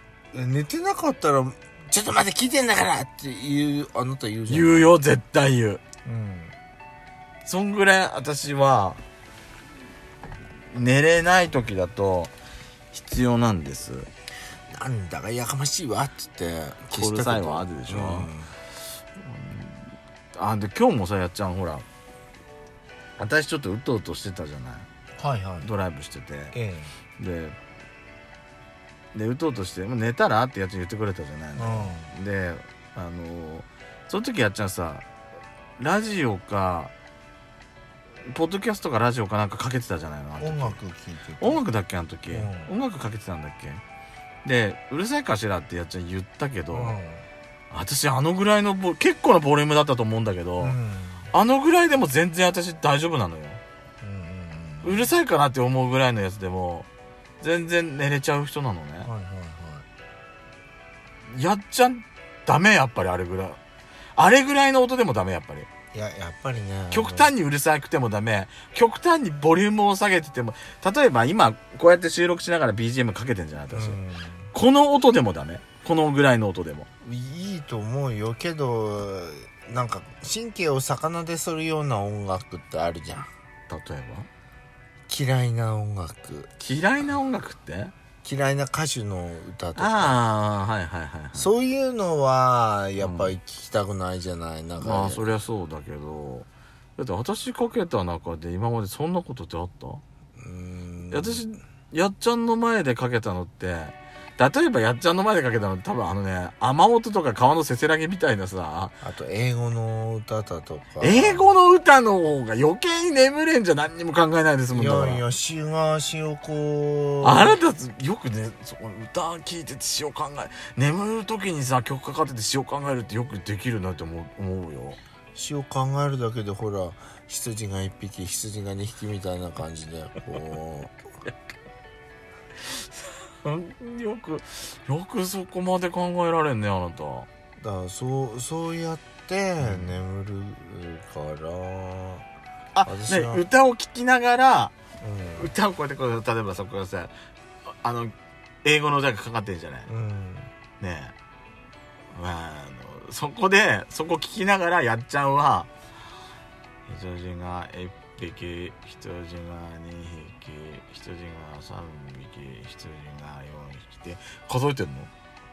寝てなかったら、ちょっと待って聞いてんだからっていう、あなた言うじゃん。言うよ絶対言ううん。そんぐらい私は寝れない時だと必要なんですなんだかやかましいわっつって消したけどうるさいわあるでしょうんあで今日もさやっちゃんほら私ちょっとうとうとしてたじゃないはいはい。ドライブしててえででうとうとして「もう寝たら?」ってやっちゃん言ってくれたじゃないえ。の、であのーその時やっちゃんさラジオかポッドキャストかラジオかなんかかけてたじゃないのあの時音楽聴いてて音楽だっけあの時、うん音楽かけてたんだっけで「うるさいかしら?」ってやっちゃん言ったけど、う私あのぐらいのボ結構なボリュームだったと思うんだけど、ん。うん。あのぐらいでも全然私大丈夫なのよ、うんうるさいかなって思うぐらいのやつでも全然寝れちゃう人なのね、はいはいはい。やっちゃんダメやっぱりあれぐらいあれぐらいの音でもダメやっぱりいや、やっぱりね。極端にうるさくてもダメ極端にボリュームを下げてても例えば今こうやって収録しながら BGM かけてんじゃない私、うこの音でもダメこのぐらいの音でもん、いいと思うよけどなんか神経を逆なでするような音楽ってあるじゃん例えば嫌いな音楽嫌いな音楽って嫌いな歌手の歌とかああはいはいはいはいそういうのはやっぱり聞きたくないじゃない、なんか、まあそりゃそうだけどだって私かけた中で今までそんなことってあった、うん私やっちゃんの前でかけたのって例えばやっちゃんの前でかけたの多分あのね雨音とか川のせせらぎみたいなさあと英語の歌だとか英語の歌の方が余計に眠れんじゃ何にも考えないですもんいだからやいや詩が詩をこうあなたよくねそこ歌聴いてて詩を考え眠る時にさ曲かかってて詩を考えるってよくできるなって思う思うよ詩を考えるだけでほら羊が1匹羊が2匹みたいな感じでこう。うんよくよくそこまで考えられんねあなただからそうそうやってうん眠る、うから、あ、私ねは、歌を聴きながら、う歌をこうやってこう、例えばそこがさ、あの、英語の歌がかかってるじゃない。ねん、うん、え。まあ、あのそこで、そこ聴きながらやっちゃんは、羊が1匹、羊が2匹、羊が3匹、羊が4匹って数えてんの